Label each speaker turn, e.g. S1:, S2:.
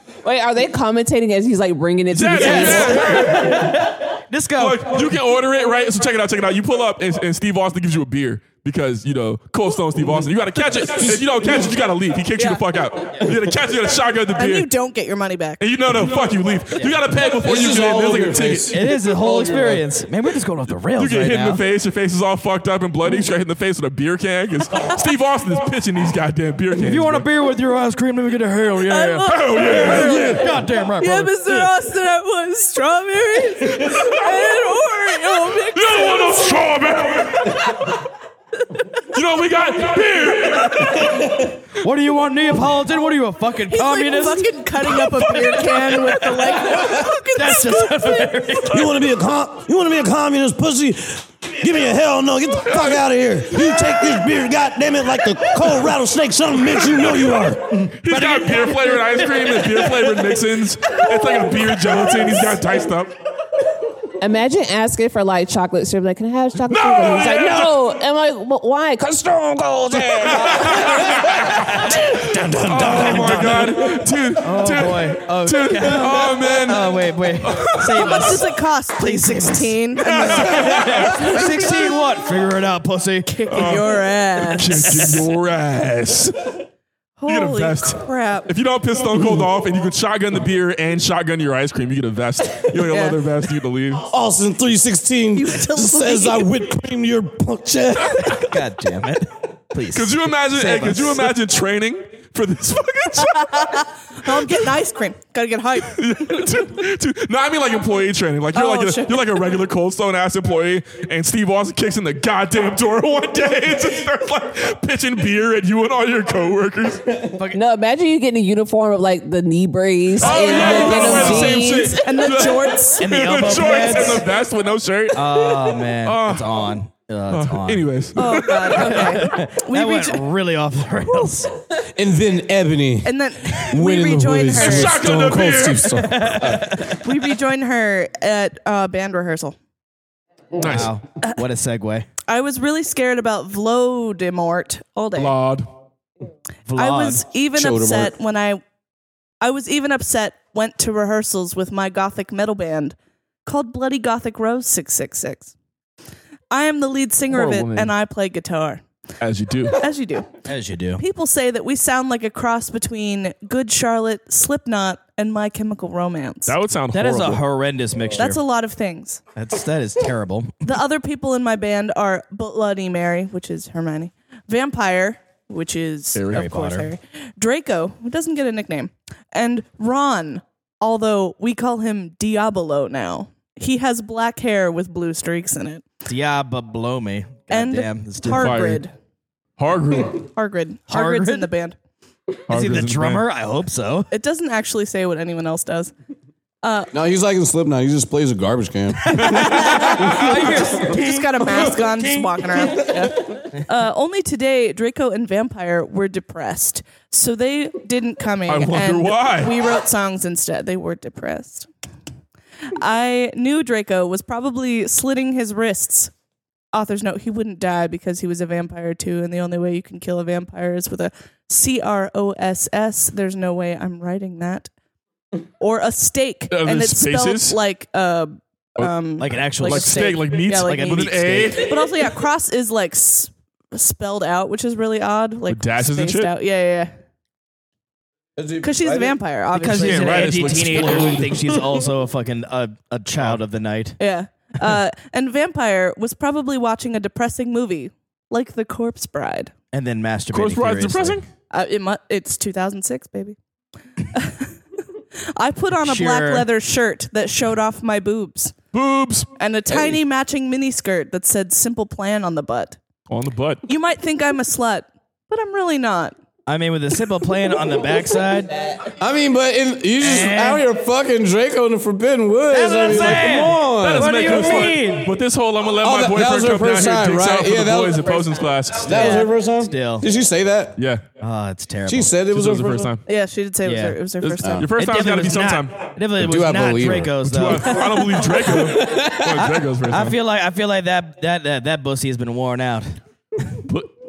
S1: Wait, are they commentating as he's like bringing it to
S2: Yeah,
S1: the table?
S2: yeah, yeah.
S3: Disco.
S2: Look, you can order it, right? So check it out, check it out. You pull up and, and Steve Austin gives you a beer. Because you know, Cold Stone Steve Austin, you gotta catch it. If you don't catch it, you gotta leave. He kicks you the fuck out. You gotta catch it. You gotta shotgun the
S4: and
S2: beer,
S4: you don't get your money back.
S2: and you know, no, fuck you, leave. You gotta pay before you
S5: is
S2: get in.
S5: all
S2: There's
S5: over
S2: like a
S5: your
S2: ticket.
S5: face.
S3: It is the whole experience. Man, we're just going off the rails
S2: oh, You get
S3: right
S2: hit
S3: now.
S2: in the face. Your face is all fucked up and bloody. You get hit in the face with a beer can. 'cause Steve Austin is pitching these goddamn beer cans.
S3: If you want a
S2: bro.
S3: beer with your ice cream, let me get a hell yeah.
S4: love-
S3: hell yeah. Hell yeah. God damn right,
S4: Yeah,
S3: brother.
S4: Mr. Austin, I want strawberries and Oreo mix.
S2: you don't want no strawberry. you know we got beer.
S3: What do you want, Neapolitan? What are you, a fucking
S4: He's
S3: communist?
S4: like fucking cutting up a beer can with the like fucking
S3: That's just hilarious.
S5: You want to be a com- you want to be a communist pussy? Give me a hell no! Get the fuck out of here! You take this beer, goddamn it, like the cold rattlesnake, son of a bitch. You know you are.
S2: He's got beer flavored ice cream and beer flavored mixins. It's like a beer gelatin. He's got diced up.
S3: Oh
S1: Imagine asking for like chocolate syrup. Like, can I have chocolate
S2: No!
S1: syrup? And he's like, no. And I'm like, but why? Cause Stone Cold's here.
S5: Dun, dun, dun,
S2: Oh
S5: dun,
S2: my
S5: dun.
S2: god, dude. Oh dude,
S3: boy. Oh,
S2: dude. Oh man.
S3: Oh, wait, wait.
S4: How much does it cost? Please, sixteen. I'm
S3: 16 what? Figure it out, pussy. Oh,
S4: kicking your ass.
S2: Kicking your ass.
S4: Holy
S2: a vest.
S4: crap!
S2: If you don't piss Stone Cold off and you can shotgun the beer and shotgun your ice cream, you get a vest. You get a leather vest, you get to leave.
S5: Austin three sixteen
S4: to leave.
S5: says I whipped cream your punk chest.
S3: God damn it. Please.
S2: Could you imagine? Hey,
S3: Save
S2: could
S3: us.
S2: you imagine training for this fucking job?
S4: Oh, I'm getting ice cream. Gotta get hype.
S2: Dude, dude, no, I mean like employee training. Like you're
S4: Oh,
S2: like a,
S4: sure.
S2: you're like a regular Cold Stone ass employee, and Steve Austin kicks in the goddamn door one day and just starts like pitching beer at you and all your coworkers.
S1: no, imagine you getting a uniform of like the knee brace
S2: Oh
S1: and
S2: yeah, you gotta wear the
S1: the denim
S2: same
S1: jeans.
S2: shit.
S4: And the jorts.
S3: And the
S2: the
S3: elbow
S2: shorts
S3: pads.
S2: and the vest with no shirt.
S3: Oh, man. it's on. Uh, it's on.
S2: Anyways,
S4: Oh god. Okay. We
S3: That
S4: rejo-
S3: went really off the rails.
S5: And then Ebony.
S4: and then
S5: Win
S4: we
S5: in the
S4: rejoined
S5: woods. with
S4: her.
S2: Shotgun
S5: Stone
S2: the
S5: Cold
S2: beer.
S5: Steve Stone.
S4: We rejoined her at uh, band rehearsal.
S2: nice.
S3: Wow. What a segue.
S4: I was really scared about Vlodimort all day.
S2: Laud.
S3: Vlad.
S4: I was even
S5: Shoulder
S4: upset when I, I was even upset. Went to rehearsals with my gothic metal band called Bloody Gothic Rose Six Six Six. I am the lead singer of
S2: Poor
S4: it,
S2: woman.
S4: and I play guitar,
S2: as you do.
S4: as you do.
S3: As you do.
S4: People say that we sound like a cross between Good Charlotte, Slipknot, and My Chemical Romance.
S2: That would sound
S3: That is
S2: horrible.
S3: a horrendous mixture.
S4: That's a lot of things.
S3: That's, that is terrible.
S4: The other people in my band are Bloody Mary, which is Hermione, Vampire, which is of
S3: Harry
S4: course
S3: Potter.
S4: Harry, Draco, who doesn't get a nickname, and Ron. Although we call him Diabolo now, he has black hair with blue streaks in it.
S3: Diablo blow me.
S4: and
S3: damn, it's different.
S4: Hargrid.
S2: Hargrid.
S4: Hargrid. Hargrid's
S3: Hargrid?
S4: in the band.
S3: Is he
S2: Hargrid's
S3: the
S2: in
S3: drummer?
S2: band.
S3: I hope so.
S4: It doesn't actually say what anyone else does.
S5: No, he's like in Slipknot. He just plays a garbage can.
S4: Just got a mask on, just walking around. Yeah. Uh, only today, Draco and Vampire were depressed, so they didn't come in.
S2: I wonder
S4: and
S2: why.
S4: We wrote songs instead. They were depressed. I knew Draco was probably slitting his wrists. Author's note: He wouldn't die because he was a vampire too, and the only way you can kill a vampire is with a C R O S S. There's no way I'm writing that. Or a steak,
S2: Uh,
S4: and
S2: there's
S4: it's spelled
S2: spaces?
S4: like uh,
S3: Like an actual
S2: Like
S3: steak.
S2: steak, like meats,
S4: Yeah,
S2: like
S4: like
S2: with an
S4: meat
S2: A.
S4: but also, yeah, cross is like s- spelled out, which is really odd. Like
S2: With dashes and
S4: spaced
S2: shit?
S4: Out. Yeah, yeah, Because she's a vampire,
S3: Because
S4: obviously.
S3: she's
S2: Yeah,
S3: an
S2: right, it's
S3: edgy
S2: like
S3: teenager
S2: spoiled.
S3: who thinks she's also a fucking a, a child of the night.
S4: yeah. Uh, and vampire was probably watching a depressing movie, like The Corpse Bride.
S3: And then masturbating.
S2: Corpse Bride's
S3: furiously.
S2: depressing?
S4: Uh, it mu- it's 2006, baby. I put on a
S3: Sure.
S4: black leather shirt that showed off my boobs
S2: Boobs.
S4: and a tiny matching miniskirt that said "Simple Plan" on the butt.
S2: On the butt.
S4: You might think I'm a slut, but I'm really not.
S3: I mean, with a simple plan on the backside. That's
S5: I mean, but in, you just
S4: Eh.
S5: out here fucking Draco in the Forbidden Woods.
S3: what
S5: I
S3: I'm
S5: mean, like,
S3: saying.
S5: come on.
S2: That does
S3: What
S2: make
S3: do
S2: no
S3: you
S2: sense.
S3: mean?
S2: But this whole I'm gonna let
S5: Oh,
S2: my
S5: that- that
S2: boyfriend
S5: was her
S2: come down
S5: first
S2: here
S5: time,
S2: and dicks
S5: right?
S2: out for
S5: Yeah,
S2: the
S5: that was
S2: boys in
S5: her
S2: Posen's class.
S5: That was her first time?
S3: Still.
S5: Did she say that?
S2: Yeah.
S3: Oh, it's terrible.
S5: She said it was
S2: This
S5: her
S2: was the first time.
S4: Yeah, she did say
S3: Yeah.
S4: it was her, it was her first time.
S2: Your first time's
S3: definitely
S2: gotta be
S3: was
S2: sometime.
S3: Not, definitely
S5: Do I
S3: was not
S5: believe her?
S3: Draco's
S2: Well,
S3: though.
S2: I don't believe Draco. Well, Draco's first
S3: I
S2: time.
S3: feel like I feel like that that that, that bussy has been worn out.
S2: But